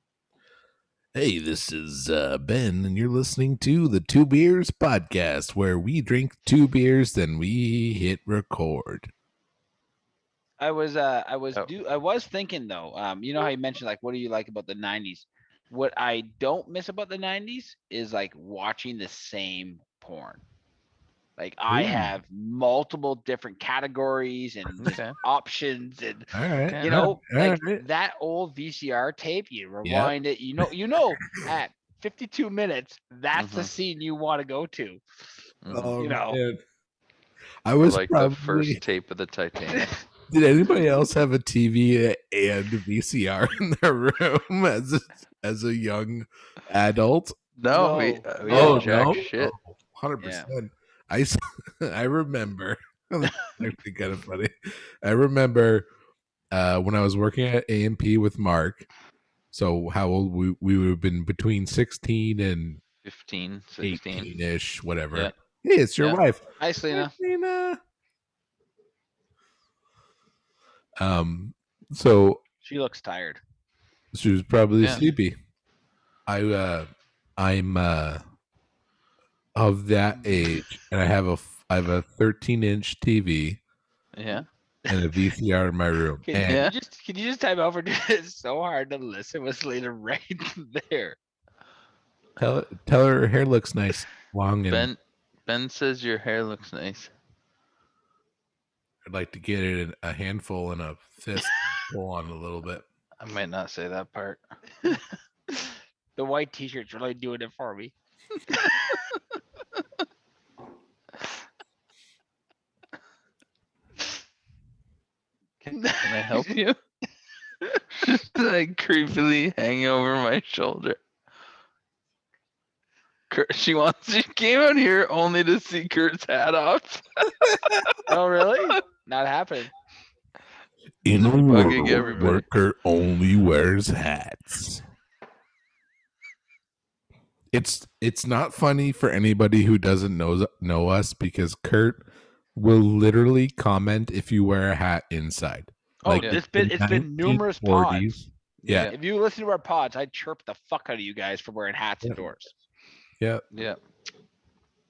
Hey, this is uh, Ben, and you're listening to the Two Beers podcast, where we drink two beers, then we hit record. I was uh I was Oh. do I was thinking though, um, you know how you mentioned like what do you like about the nineties? What I don't miss about the nineties is like watching the same porn. Like I Ooh. have multiple different categories and just Okay. options and All right, Okay. you know, all like right. that old VCR tape, you rewind it, you know, you know at 52 minutes, that's the Mm-hmm. Mhm. scene you want to go to. Mhm. Oh, you know. man. I Or was like probably. the first tape of the Titanic. Did anybody else have a TV and VCR in their room as a, as a young adult? No, we, No. uh, we Oh, had jack no? Oh, shit. Hundred percent. I s- I remember. actually, kind of funny. I remember uh, when I was working at AMP with Mark. So how old we we would have been between sixteen and 15, 16. eighteen ish, whatever. Yeah. Hey, it's your Yeah. wife. Nicely Hey, enough. Lena. Um, so She looks tired. she was probably Yeah. sleepy. I uh I'm uh of that age and I have a f- I have a 13 inch TV Yeah. and a VCR in my room. Can, And Yeah. you just can you just type out for it's so hard to listen with Selena right there. tell tell her her hair looks nice, long and Ben Ben says your hair looks nice. I'd like to get it in a handful and a fist and pull on a little bit. I might not say that part. The white t-shirt's really doing it for me. Can I help you? Just like creepily hanging over my shoulder. Kurt, she wants. She came out here only to see Kurt's hat off. oh really? Not happening. In a Fucking world, everybody. worker only wears hats. It's it's not funny for anybody who doesn't know know us because Kurt will literally comment if you wear a hat inside. Oh, Like, it's been it's been numerous 1940s. pods. Yeah, If you listen to our pods, I chirp the fuck out of you guys for wearing hats Yeah. indoors. Yeah.